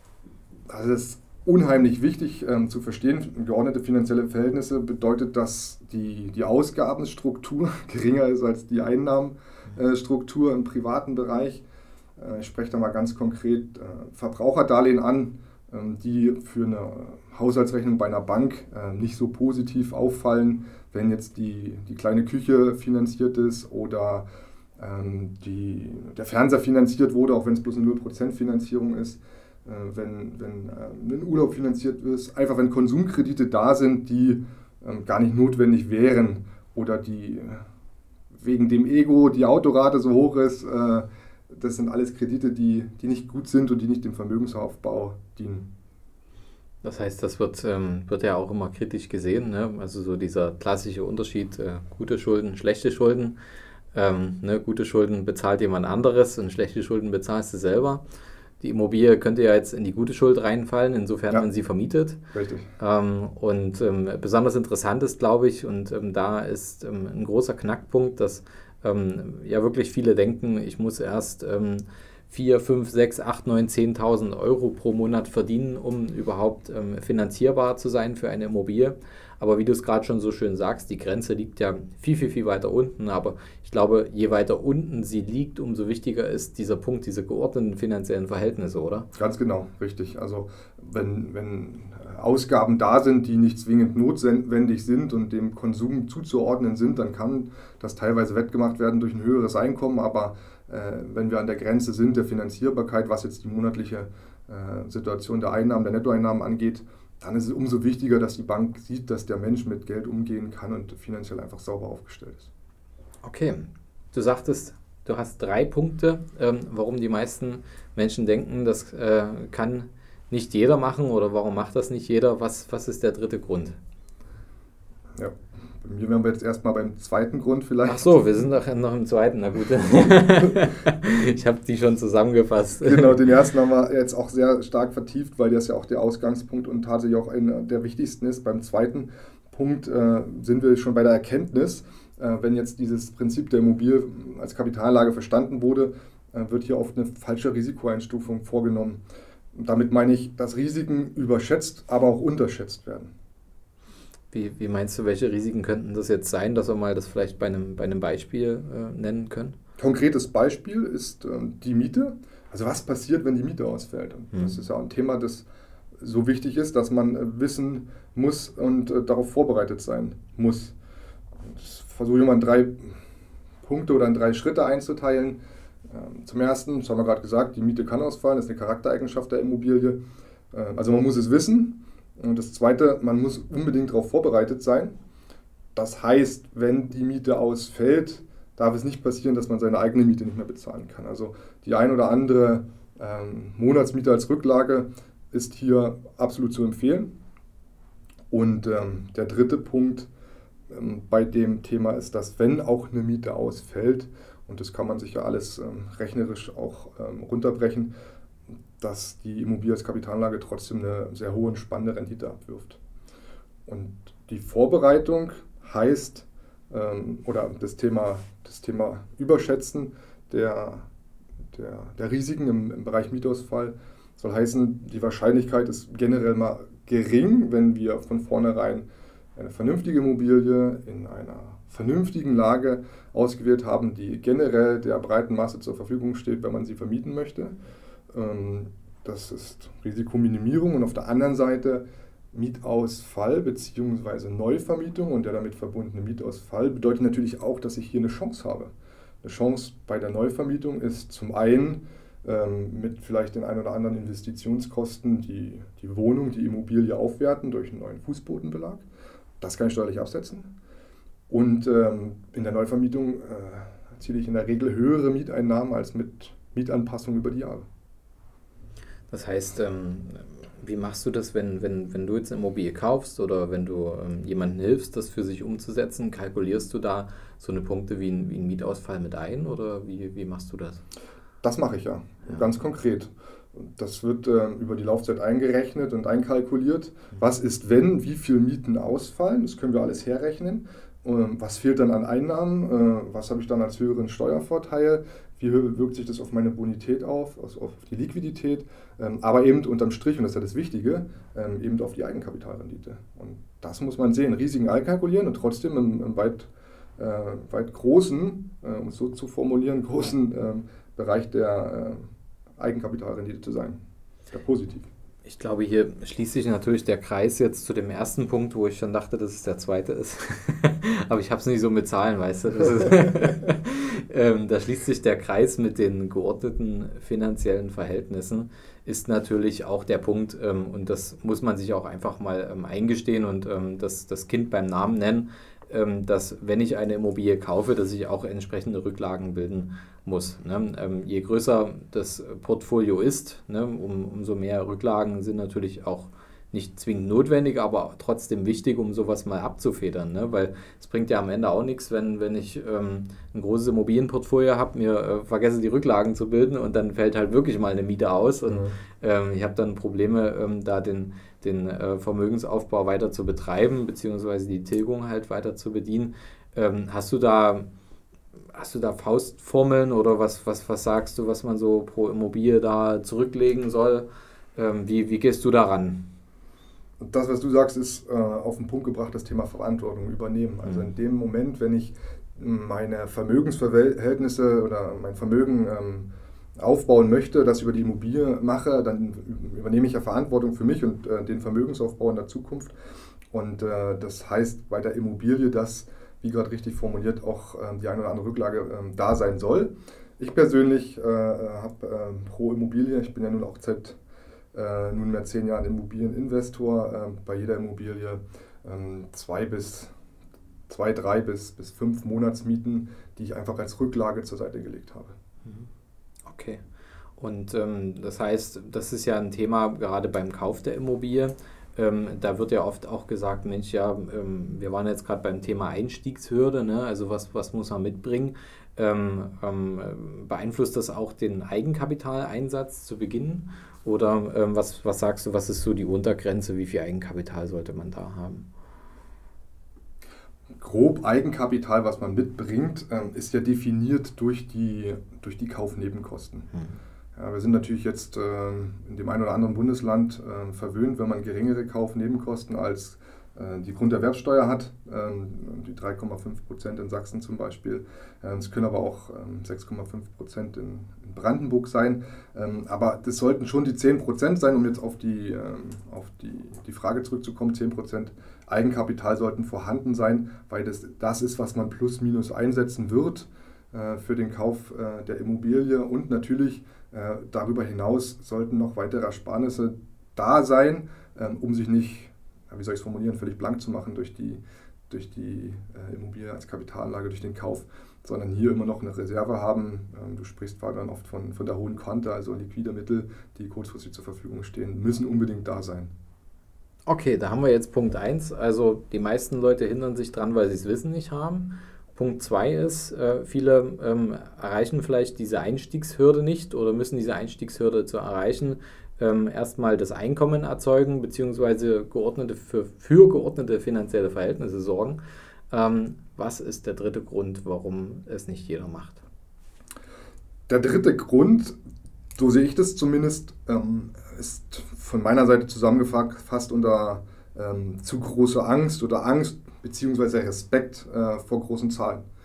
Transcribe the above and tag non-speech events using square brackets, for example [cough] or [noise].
Also es ist unheimlich wichtig ähm, zu verstehen. Geordnete finanzielle Verhältnisse bedeutet, dass die, die Ausgabenstruktur [laughs] geringer ist als die Einnahmenstruktur im privaten Bereich. Äh, ich spreche da mal ganz konkret äh, Verbraucherdarlehen an. Ähm, die für eine Haushaltsrechnung bei einer Bank äh, nicht so positiv auffallen, wenn jetzt die, die kleine Küche finanziert ist oder ähm, die, der Fernseher finanziert wurde, auch wenn es bloß eine 0% Finanzierung ist, äh, wenn, wenn äh, ein Urlaub finanziert wird, einfach wenn Konsumkredite da sind, die ähm, gar nicht notwendig wären oder die wegen dem Ego die Autorate so hoch ist, äh, das sind alles Kredite, die, die nicht gut sind und die nicht dem Vermögensaufbau dienen. Das heißt, das wird, ähm, wird ja auch immer kritisch gesehen. Ne? Also so dieser klassische Unterschied, äh, gute Schulden, schlechte Schulden. Ähm, ne? Gute Schulden bezahlt jemand anderes und schlechte Schulden bezahlst du selber. Die Immobilie könnte ja jetzt in die gute Schuld reinfallen, insofern ja. man sie vermietet. Richtig. Ähm, und ähm, besonders interessant ist, glaube ich, und ähm, da ist ähm, ein großer Knackpunkt, dass ja wirklich viele denken, ich muss erst 4, 5, 6, 8, 9, 10.000 Euro pro Monat verdienen, um überhaupt ähm, finanzierbar zu sein für eine Immobilie. Aber wie du es gerade schon so schön sagst, die Grenze liegt ja viel, viel, viel weiter unten. Aber ich glaube, je weiter unten sie liegt, umso wichtiger ist dieser Punkt, diese geordneten finanziellen Verhältnisse, oder? Ganz genau, richtig. Also wenn, wenn Ausgaben da sind, die nicht zwingend notwendig sind und dem Konsum zuzuordnen sind, dann kann das teilweise wettgemacht werden durch ein höheres Einkommen. Aber äh, wenn wir an der Grenze sind der Finanzierbarkeit, was jetzt die monatliche äh, Situation der Einnahmen, der Nettoeinnahmen angeht, dann ist es umso wichtiger, dass die Bank sieht, dass der Mensch mit Geld umgehen kann und finanziell einfach sauber aufgestellt ist. Okay, du sagtest, du hast drei Punkte, ähm, warum die meisten Menschen denken, das äh, kann nicht jeder machen oder warum macht das nicht jeder? Was, was ist der dritte Grund? Ja, mir wären wir jetzt erstmal beim zweiten Grund vielleicht. Ach so, wir sind doch noch im zweiten, na gut. [laughs] ich habe die schon zusammengefasst. Genau, den ersten haben wir jetzt auch sehr stark vertieft, weil das ja auch der Ausgangspunkt und tatsächlich auch einer der wichtigsten ist. Beim zweiten Punkt äh, sind wir schon bei der Erkenntnis, äh, wenn jetzt dieses Prinzip der Immobilie als Kapitallage verstanden wurde, äh, wird hier oft eine falsche Risikoeinstufung vorgenommen. damit meine ich, dass Risiken überschätzt, aber auch unterschätzt werden. Wie, wie meinst du, welche Risiken könnten das jetzt sein, dass wir mal das vielleicht bei einem, bei einem Beispiel äh, nennen können? Konkretes Beispiel ist äh, die Miete. Also was passiert, wenn die Miete ausfällt? Und hm. Das ist ja ein Thema, das so wichtig ist, dass man äh, wissen muss und äh, darauf vorbereitet sein muss. Ich versuche immer in drei Punkte oder in drei Schritte einzuteilen. Ähm, zum ersten, das haben wir gerade gesagt, die Miete kann ausfallen, das ist eine Charaktereigenschaft der Immobilie. Ähm, also man muss es wissen, und das Zweite, man muss unbedingt darauf vorbereitet sein. Das heißt, wenn die Miete ausfällt, darf es nicht passieren, dass man seine eigene Miete nicht mehr bezahlen kann. Also die ein oder andere ähm, Monatsmiete als Rücklage ist hier absolut zu empfehlen. Und ähm, der dritte Punkt ähm, bei dem Thema ist, dass wenn auch eine Miete ausfällt, und das kann man sich ja alles ähm, rechnerisch auch ähm, runterbrechen, dass die Immobilie als Kapitalanlage trotzdem eine sehr hohe und spannende Rendite abwirft. Und die Vorbereitung heißt, ähm, oder das Thema, das Thema Überschätzen der, der, der Risiken im, im Bereich Mietausfall soll heißen, die Wahrscheinlichkeit ist generell mal gering, wenn wir von vornherein eine vernünftige Immobilie in einer vernünftigen Lage ausgewählt haben, die generell der breiten Masse zur Verfügung steht, wenn man sie vermieten möchte. Ähm, das ist Risikominimierung und auf der anderen Seite Mietausfall bzw. Neuvermietung und der damit verbundene Mietausfall bedeutet natürlich auch, dass ich hier eine Chance habe. Eine Chance bei der Neuvermietung ist zum einen ähm, mit vielleicht den ein oder anderen Investitionskosten die, die Wohnung, die Immobilie aufwerten durch einen neuen Fußbodenbelag. Das kann ich steuerlich absetzen. Und ähm, in der Neuvermietung äh, erziele ich in der Regel höhere Mieteinnahmen als mit Mietanpassung über die Jahre. Das heißt, ähm, wie machst du das, wenn, wenn, wenn du jetzt eine Immobilie kaufst oder wenn du ähm, jemandem hilfst, das für sich umzusetzen? Kalkulierst du da so eine Punkte wie ein, wie ein Mietausfall mit ein oder wie, wie machst du das? Das mache ich ja, ja. ganz konkret. Das wird äh, über die Laufzeit eingerechnet und einkalkuliert. Was ist, wenn, wie viel Mieten ausfallen? Das können wir alles herrechnen. Ähm, was fehlt dann an Einnahmen? Äh, was habe ich dann als höheren Steuervorteil? Wie wirkt sich das auf meine Bonität auf, auf die Liquidität? Ähm, aber eben unterm Strich, und das ist ja das Wichtige, ähm, eben auf die Eigenkapitalrendite. Und das muss man sehen, Risiken einkalkulieren und trotzdem im, im weit, äh, weit großen, äh, um es so zu formulieren, großen Bereich der Eigenkapitalrendite zu sein. Sehr positiv. Ich glaube, hier schließt sich natürlich der Kreis jetzt zu dem ersten Punkt, wo ich schon dachte, dass es der zweite ist. [laughs] Aber ich habe es nicht so mit Zahlen, weißt du. [laughs] ähm, da schließt sich der Kreis mit den geordneten finanziellen Verhältnissen, ist natürlich auch der Punkt, ähm, und das muss man sich auch einfach mal ähm, eingestehen und ähm, das, das Kind beim Namen nennen, ähm, dass wenn ich eine Immobilie kaufe, dass ich auch entsprechende Rücklagen bilden muss. Ne? Ähm, je größer das Portfolio ist, ne, um, umso mehr Rücklagen sind natürlich auch nicht zwingend notwendig, aber trotzdem wichtig, um sowas mal abzufedern. Ne? Weil es bringt ja am Ende auch nichts, wenn, wenn ich ähm, ein großes Immobilienportfolio habe, mir äh, vergesse die Rücklagen zu bilden und dann fällt halt wirklich mal eine Miete aus und mhm. ähm, ich habe dann Probleme, ähm, da den, den äh, Vermögensaufbau weiter zu betreiben, beziehungsweise die Tilgung halt weiter zu bedienen. Ähm, hast du da hast du da Faustformeln oder was, was, was sagst du, was man so pro Immobilie da zurücklegen soll? Ähm, wie, wie gehst du daran? Das, was du sagst, ist äh, auf den Punkt gebracht, das Thema Verantwortung übernehmen. Also mhm. in dem Moment, wenn ich meine Vermögensverhältnisse oder mein Vermögen ähm, aufbauen möchte, das über die Immobilie mache, dann übernehme ich ja Verantwortung für mich und äh, den Vermögensaufbau in der Zukunft. Und äh, das heißt bei der Immobilie, dass wie gerade richtig formuliert, auch ähm, die eine oder andere Rücklage ähm, da sein soll. Ich persönlich äh, habe äh, pro Immobilie, ich bin ja nun auch seit äh, nunmehr zehn Jahren Immobilieninvestor, ähm, bei jeder Immobilie ähm, zwei bis zwei, drei bis, bis fünf Monatsmieten, die ich einfach als Rücklage zur Seite gelegt habe. Mhm. Okay. Und ähm, das heißt, das ist ja ein Thema gerade beim Kauf der Immobilie. Ähm, da wird ja oft auch gesagt, Mensch, ja, ähm, wir waren jetzt gerade beim Thema Einstiegshürde, ne? also was, was muss man mitbringen? Ähm, ähm beeinflusst das auch den Eigenkapitaleinsatz zu Beginn? Oder ähm, was, was sagst du, was ist so die Untergrenze, wie viel Eigenkapital sollte man da haben? Grob Eigenkapital, was man mitbringt, ähm, ist ja definiert durch die, durch die Kaufnebenkosten. Hm. Ja, wir sind natürlich jetzt äh, in dem einen oder anderen Bundesland äh, verwöhnt, wenn man geringere Kaufnebenkosten als die Grunderwerbsteuer hat, ähm, die 3,5 Prozent in Sachsen zum Beispiel. Ähm, es können aber auch 6,5 ähm, Prozent in, Brandenburg sein. Ähm, aber das sollten schon die 10 Prozent sein, um jetzt auf die, auf die, die Frage zurückzukommen. 10 Prozent Eigenkapital sollten vorhanden sein, weil das das ist, was man plus minus einsetzen wird äh, für den Kauf äh, der Immobilie und natürlich äh, darüber hinaus sollten noch weitere Ersparnisse da sein, um sich nicht, wie soll ich es formulieren, völlig blank zu machen durch die, durch die äh, Immobilie als Kapitalanlage, durch den Kauf, sondern hier immer noch eine Reserve haben. Ähm, du sprichst dann oft von, von der hohen Konte, also liquide Mittel, die kurzfristig zur Verfügung stehen, müssen unbedingt da sein. Okay, da haben wir jetzt Punkt 1. Also die meisten Leute hindern sich dran, weil sie es Wissen nicht haben. Punkt 2 ist, äh, viele ähm, erreichen vielleicht diese Einstiegshürde nicht oder müssen diese Einstiegshürde zu erreichen ähm, erstmal das Einkommen erzeugen beziehungsweise geordnete für, für geordnete finanzielle Verhältnisse sorgen. Ähm, was ist der dritte Grund, warum es nicht jeder macht? Der dritte Grund, so sehe ich das zumindest, ähm, ist von meiner Seite zusammengefasst unter ähm, zu große Angst oder Angst beziehungsweise Respekt äh, vor großen Zahlen.